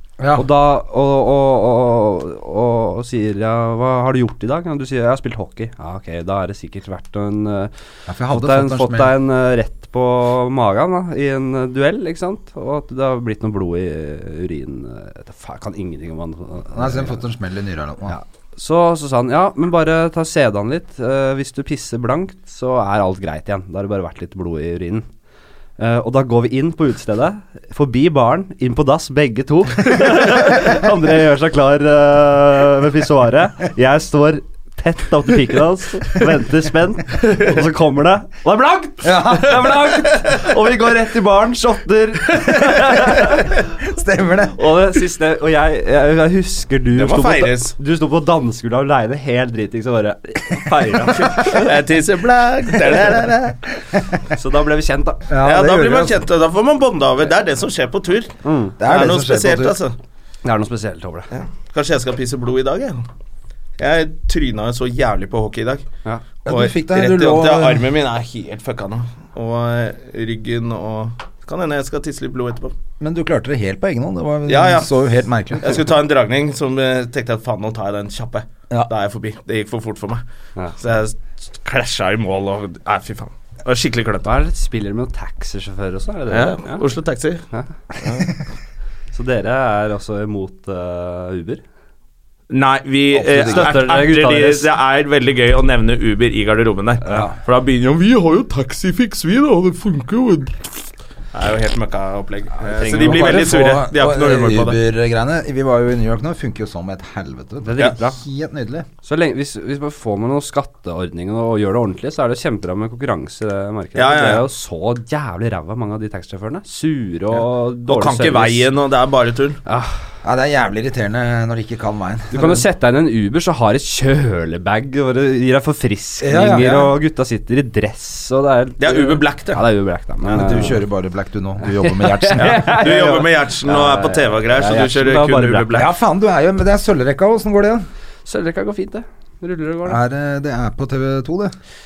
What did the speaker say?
Ja. Og da og, og, og, og, og sier ja, 'Hva har du gjort i dag?' Ja, Du sier 'Jeg har spilt hockey'. Ja, ok, da er det sikkert vært en eh, for jeg hadde Fått deg en, fått en fått smell. deg en eh, rett på magen da, i en eh, duell, ikke sant? Og at det har blitt noe blod i eh, urinen. eh, jeg vet da faen, jeg kan ingenting om han Nei, så jeg har fått en smell i nyra eller noe. Ja. så, så sa han ja, men bare ta CD-en litt. Eh, hvis du pisser blankt, så er alt greit igjen. Da har det bare vært litt blod i urinen. Eh, og da går vi inn på utestedet, forbi baren, inn på dass, begge to. André gjør seg klar eh, ved pissoaret. Jeg står tett opp til pikken hans, venter spent, og så kommer det. Og det er blankt! Det er blankt! Og vi går rett i baren, shotter. Stemmer det. Og det siste Og jeg, jeg, jeg husker du Det må sto på- feires. Du sto på dansegulvet aleine, helt dritings, og bare feira. Jeg tisser blank. Da, da, da, da. Så da ble vi kjent, da. Ja, da gjorde blir jeg, altså. man Mm. kjent, og da får man bonda over. Det er det som skjer på tur. Det Det er, er det noe som skjer spesielt, på tur. altså. Det er noe spesielt over det. Kanskje jeg skal pisse blod i dag, jeg. Jeg tryna så jævlig på hockey i dag. Ja. Ja, Og du fikk deg- rett du i lå- opp til armen min er helt fucka nå. Og eh, ryggen og Kan hende jeg skal tisse litt blod etterpå. Men du klarte det helt på egen hånd. Det var, Ja, ja. så jo helt merkelig ut. Jeg skulle ta en dragning som eh, tenkte jeg faen, nå tar jeg den kjappe. Ja. Da er jeg forbi. Det gikk for fort for meg. Ja. Så jeg s- klasja i mål og Nei, fy faen. Det var skikkelig klønete. Da er det litt spiller med noen taxisjåfører også, er det det? Ja, Oslo Taxi. Så dere er også imot eh, Uber? Nei, vi eh, Absolutt ikke. erter Støtter dere de gutta deres? Det er veldig gøy å nevne Uber i garderoben der. For da begynner jo Vi har jo taxifix, vi, da. Det funker jo. Det er jo helt møkka opplegg. Eh, Så de blir Bare veldig få- sure. De har ikke noe humor eh, på det. Uber-greiene. Vi var jo i New York nå, funker jo som et helvete. Det er dritbra. Helt nydelig. Så lenge, hvis, hvis man får med noen skatteordninger og gjør det ordentlig, så er det kjempebra med konkurranse i det markedet. Ja, ja, ja. Det er jo så jævlig ræva mange av de taxisjåførene. Sure og Og dårlig kan ikke service. veien, og det er bare tull. Ja, det er jævlig irriterende når de ikke kan veien. Du kan jo sette deg inn i en Uber, så har et kjølebag og det gir deg forfriskninger, Ja, ja, ja. og gutta sitter i dress, og det er Det er Uber Black, det. Ja, det er Uber Black, da. Men, eh, Du kjører bare black, du nå. Du jobber med Gjertsen. Du jobber med Gjertsen og er på TV og greier, så Ja, du Gjertsen, kjører da kun bare Uber black. Black. Ja, faen, du er jo Men det er sølvrekka, åssen går det? da? Sølvrekka går fint, det. Ruller og går, det. Er, eh, det- det er på TV2, det.